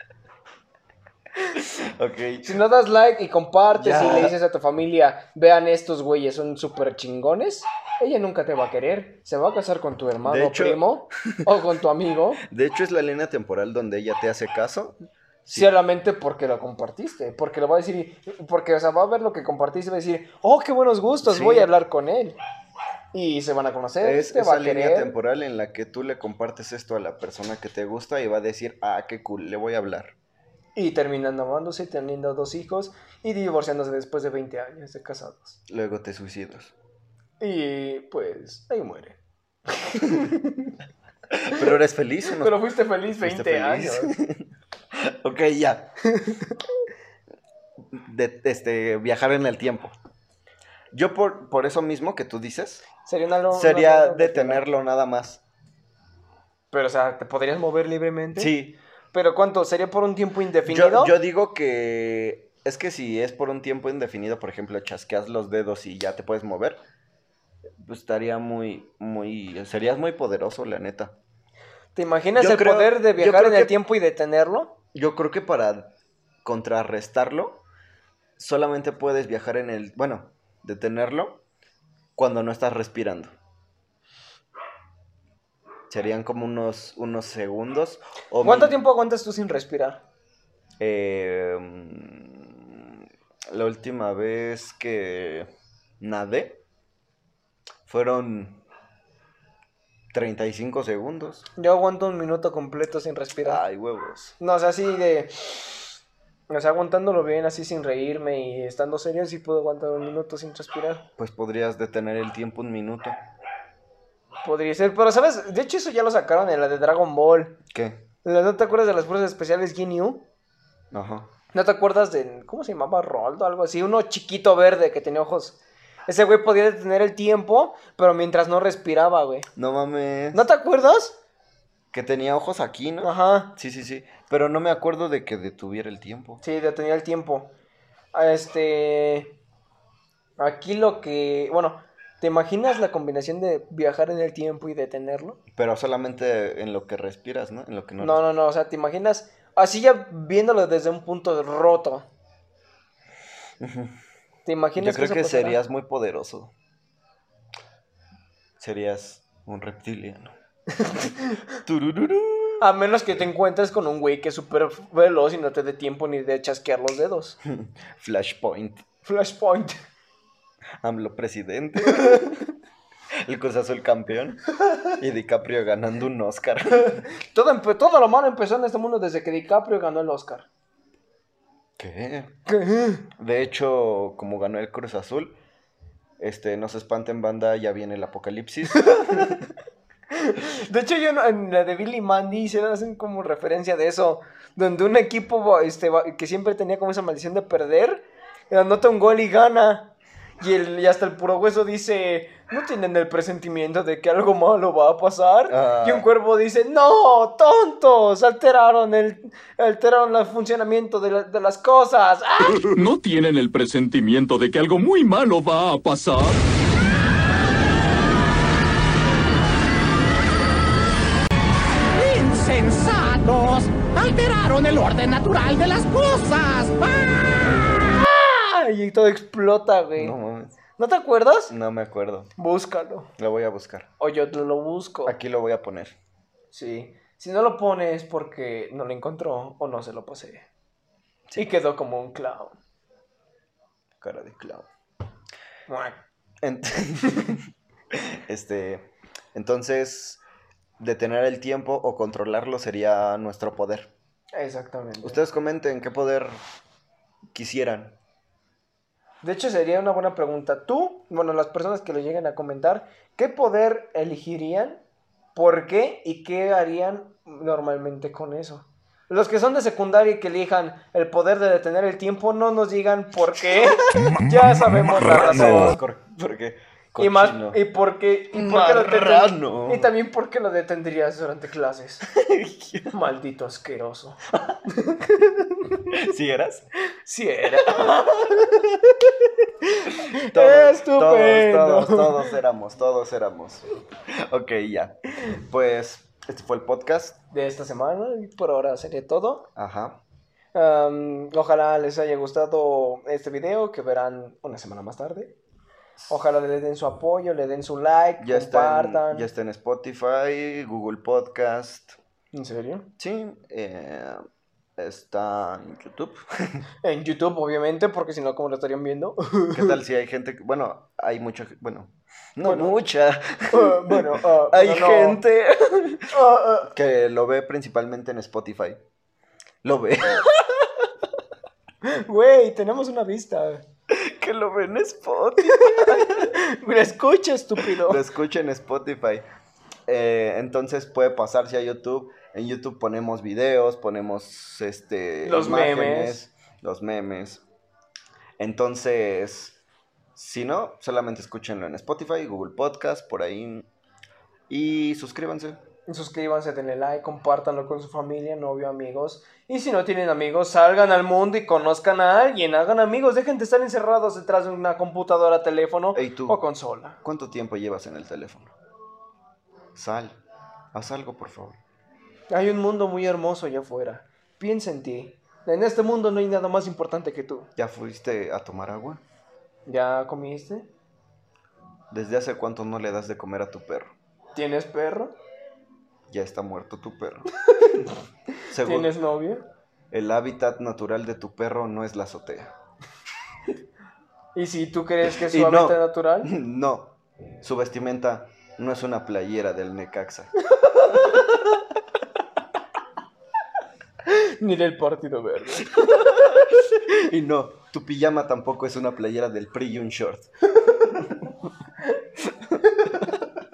Ok. Si no das like y compartes Ya. y le dices a tu familia, vean estos güeyes, son súper chingones, ella nunca te va a querer. Se va a casar con tu hermano De hecho- primo o con tu amigo, De hecho, es la línea temporal donde ella te hace caso. Sí. solamente porque lo compartiste. Porque lo va a decir, porque o sea, va a ver lo que compartiste y va a decir, oh, qué buenos gustos, Sí. voy a hablar con él. Y se van a conocer, Es va esa a línea querer. temporal en la que tú le compartes esto a la persona que te gusta y va a decir, ah, qué cool, le voy a hablar. Y terminan amándose, teniendo dos hijos y divorciándose después de 20 años de casados. Luego te suicidas. Y pues ahí muere. Pero eres feliz o no? Pero fuiste feliz 20 ¿Fuiste años. ok, ya. De, este, viajar en el tiempo. Yo por, por eso mismo que tú dices, Sería una lo- sería una- detenerlo nada más. Pero, o sea, ¿te podrías mover libremente? Sí. ¿Pero cuánto? ¿Sería por un tiempo indefinido? Yo, yo digo que Es que si es por un tiempo indefinido, por ejemplo, chasqueas los dedos y ya te puedes mover, pues estaría muy, muy, serías muy poderoso, la neta. ¿Te imaginas Yo el creo- poder de viajar en el tiempo y detenerlo? Yo creo que para contrarrestarlo, solamente puedes viajar en el, bueno, detenerlo cuando no estás respirando. Serían como unos, unos segundos. O ¿Cuánto tiempo aguantas tú sin respirar? Eh, mm, la última vez que nadé fueron 35 segundos. Yo aguanto un minuto completo sin respirar. Ay, huevos. No, o sea, así de... O sea, aguantándolo bien, así sin reírme y estando serio, sí puedo aguantar un minuto sin respirar. Pues podrías detener el tiempo un minuto. Podría ser, pero ¿sabes? De hecho, eso ya lo sacaron en la de Dragon Ball. ¿Qué? ¿No te acuerdas de las fuerzas especiales Ginyu? Ajá. ¿No te acuerdas de... ¿Cómo se llamaba? Roldo, algo así. Uno chiquito verde que tenía ojos. Ese güey podía detener el tiempo, pero mientras no respiraba, güey. No mames. ¿No te acuerdas? Que tenía ojos aquí, ¿no? Ajá. Sí, sí, sí. Pero no me acuerdo de que detuviera el tiempo. Sí, detenía el tiempo. Este. Aquí lo que. Bueno, ¿te imaginas la combinación de viajar en el tiempo y detenerlo? Pero solamente en lo que respiras, ¿no? En lo que no, No, no, no. O sea, ¿te imaginas? Así ya viéndolo desde un punto roto. ¿Te imaginas Yo creo que serías muy poderoso. Serías un reptiliano. A menos que te encuentres con un güey que es súper veloz y no te dé tiempo ni de chasquear los dedos. Flashpoint. Flashpoint. AMLO presidente. El Cruz Azul campeón. Y DiCaprio ganando un Oscar. Todo, todo lo malo empezó en este mundo desde que DiCaprio ganó el Oscar. ¿Qué? ¿Qué? De hecho, como ganó el Cruz Azul, este, no se espanten banda, ya viene el apocalipsis. De hecho, yo en la de Billy Mandy se hacen como referencia de eso. Donde un equipo este, que siempre tenía como esa maldición de perder, anota un gol y gana. Y, el, y hasta el puro hueso dice, ¿no tienen el presentimiento de que algo malo va a pasar? Ah. Y un cuervo dice, no, tontos, alteraron el, alteraron el funcionamiento de, la- de las cosas. ¡Ah! ¿No tienen el presentimiento de que algo muy malo va a pasar? ¡Insensatos! Alteraron el orden natural de las cosas. ¡Ah! Y todo explota, güey. No mames. ¿No te acuerdas? No me acuerdo. Búscalo. Lo voy a buscar. O yo te lo busco. Aquí lo voy a poner. Sí. Si no lo pone es porque no lo encontró o no se lo posee. Y quedó como un clown. Cara de clown. Ent- este, entonces, detener el tiempo o controlarlo sería nuestro poder. Exactamente. Ustedes comenten qué poder quisieran. De hecho, sería una buena pregunta. Tú, bueno, las personas que lo lleguen a comentar, ¿qué poder elegirían? ¿Por qué? ¿Y qué harían normalmente con eso? Los que son de secundaria y que elijan el poder de detener el tiempo, no nos digan por qué. ya sabemos la razón. Cor- Porque Y más, y por qué, y lo. Y también por qué lo detendrías durante clases. Maldito asqueroso. ¿Sí eras? Sí era. Todos, Estupendo. Todos, todos, todos éramos, todos éramos. Ok, ya. Pues, este fue el podcast. De esta semana, y por ahora sería todo. Ajá. Ojalá les haya gustado este video que verán una semana más tarde. Ojalá le den su apoyo, le den su like, Ya está, compartan. en, ya está en Spotify, Google Podcast. ¿En serio? Sí, eh, está en YouTube. En YouTube, obviamente, porque si no, ¿cómo lo estarían viendo? ¿Qué tal si hay gente? que- Bueno, hay mucha. Bueno, no Bueno. mucha. Bueno, hay no. gente que lo ve principalmente en Spotify. Lo ve. Güey, tenemos una vista. que lo ve en Spotify. Me escucha, estúpido. lo escucha en Spotify. Eh, entonces puede pasarse a YouTube. En YouTube ponemos videos, ponemos este Los memes. los memes. Entonces, si no, solamente escúchenlo en Spotify, Google Podcast, por ahí. Y suscríbanse. Suscríbanse, denle like, compártanlo con su familia, novio, amigos. Y si no tienen amigos, salgan al mundo y conozcan a alguien. Hagan amigos, dejen de estar encerrados detrás de una computadora, teléfono tú. o consola. ¿Cuánto tiempo llevas en el teléfono? Sal, haz algo, por favor. Hay un mundo muy hermoso allá afuera. Piensa en ti. En este mundo no hay nada más importante que tú. ¿Ya fuiste a tomar agua? ¿Ya comiste? ¿Desde hace cuánto no le das de comer a tu perro? ¿Tienes perro? Ya está muerto tu perro. Según ¿Tienes novio? el hábitat natural de tu perro no es la azotea. ¿Y si tú crees que es Y su no. hábitat natural? No, su vestimenta no es una playera del Necaxa. Ni del Partido Verde. Y no, tu pijama tampoco es una playera del PRI y un short.